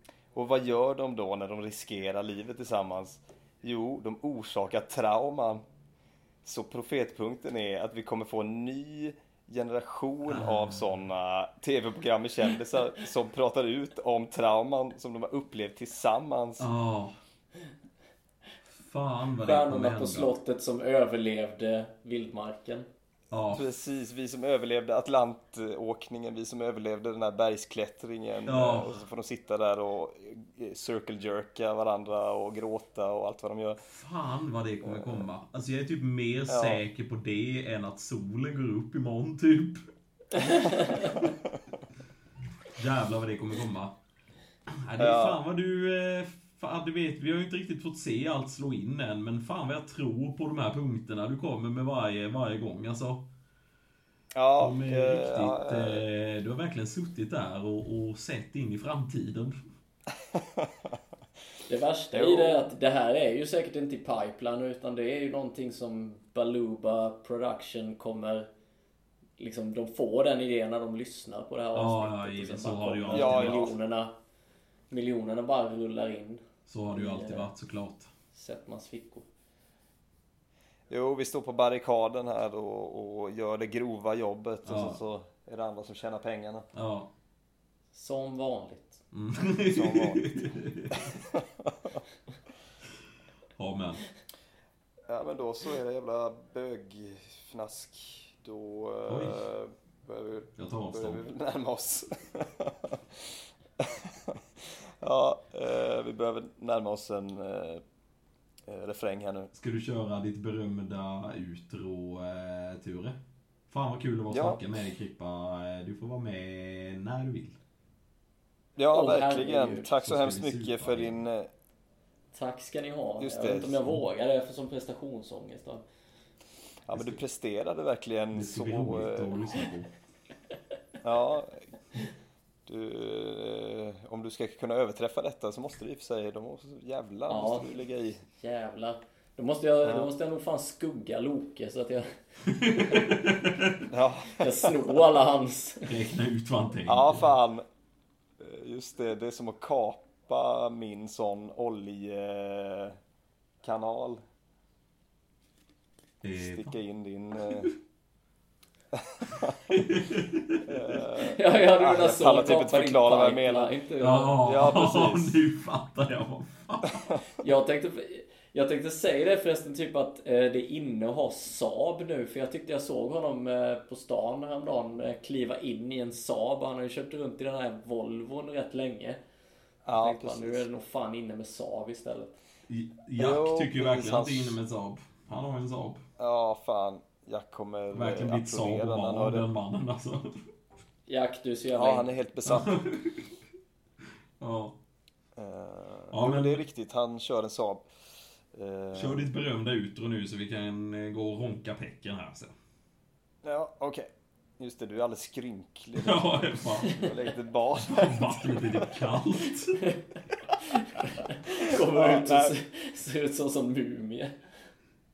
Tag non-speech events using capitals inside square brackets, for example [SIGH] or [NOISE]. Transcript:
Och vad gör de då när de riskerar livet tillsammans? Jo, de orsakar trauman. Så profetpunkten är att vi kommer få en ny generation av sådana tv-program med kändisar som pratar ut om trauman som de har upplevt tillsammans. Ja. Fan vad det kommer Stjärnorna hända. på slottet som överlevde vildmarken. Ja. Precis, vi som överlevde Atlantåkningen, vi som överlevde den här bergsklättringen. Ja. Och så får de sitta där och eh, circle jerka varandra och gråta och allt vad de gör. Fan vad det kommer komma. Alltså jag är typ mer Ja. säker på det än att solen går upp imorgon typ. [LAUGHS] Jävlar vad det kommer komma. Ja, det är Ja. fan vad du... eh, Fan, du vet, vi har ju inte riktigt fått se allt slå in än, men fan vad jag tror på de här punkterna du kommer med varje, varje gång alltså. Ja, De är eh, riktigt... ja, eh, Eh, du har verkligen suttit där och, och sett in i framtiden. [LAUGHS] Det värsta i det är att det här är ju säkert inte i pipeline utan det är ju någonting som Baluba Production kommer Liksom de får den idén när de lyssnar på det här Ja, avsnittet. ja, sen Så har det ju alltid miljonerna Miljonerna bara rullar in. Så har det ju alltid varit såklart. Settmans fickor. Jo, vi står på barrikaden här och, och gör det grova jobbet Ja. och så, så är det andra som tjänar pengarna. Ja. Som vanligt. Mm. [LAUGHS] Som vanligt. [LAUGHS] ja, men. Ja men då så är det jävla bögfnask. Då Oj. uh, börjar vi, Jag tar börjar vi avstånd. närma oss. [LAUGHS] ja, eh, vi behöver närma oss en eh, eh, refräng här nu. Ska du köra ditt berömda utro, eh, Ture? Fan vad kul det var att Ja. snacka med dig Krippa. Eh, Du får vara med när du vill. Ja, Åh, verkligen. herregud. Tack så, Så hemskt mycket supa för in. din... eh, Tack ska ni ha. Just jag det. vet inte om jag vågar det för som prestationsångest. Då. Ja men du presterade verkligen Det ska så... bli roligt att lyssna på. [LAUGHS] Ja. Du, eh, om du ska kunna överträffa detta så måste du i och för sig, då måste, jävlar Ja. måste du lägga i. Jävlar. Då måste, jag, Ja. då måste jag nog fan skugga Loke så att jag [LAUGHS] Ja, kan sno alla hans. Räkna ut tänker. ja fan. Eh, Just det, det är som att kapa min sån oljekanal. Eh, Sticka in din... [LAUGHS] Ja, jag hade jag så. pallar typ inte förklara vad jag menar. pipeline. Ja, Ja, [LAUGHS] precis. nu fattar jag. Vad fan. Jag tänkte, jag tänkte säga det förresten, typ att eh, det är inne att ha Saab nu. För jag tyckte jag såg honom eh, på stan häromdagen eh, kliva in i en Saab. Han har ju kört runt i den här Volvon rätt länge. Ja, tänkte bara, nu är precis. det nog fan inne med Saab istället. Jack Jo, tycker ju precis, verkligen att det är inne med Saab. Han har en Saab. Ja, fan. Jag kommer Verkligen eh, blivit applådera när han hör Saab-barn det. den mannen alltså. Jack, du är så jävla... Ja, han är helt besatt. [LAUGHS] Ja. Eh, Ja, men- det är riktigt. Han kör en Saab. Eh, Kör ditt berömda utro nu så vi kan gå och ronka pecken här sen. Ja, okej. Just det, du är alldeles skrynklig. [LAUGHS] Ja, fan. Du har legat i ett bad. Vattnet är lite kallt. Kommer Ja, ut och ser, ser ut som en mumie.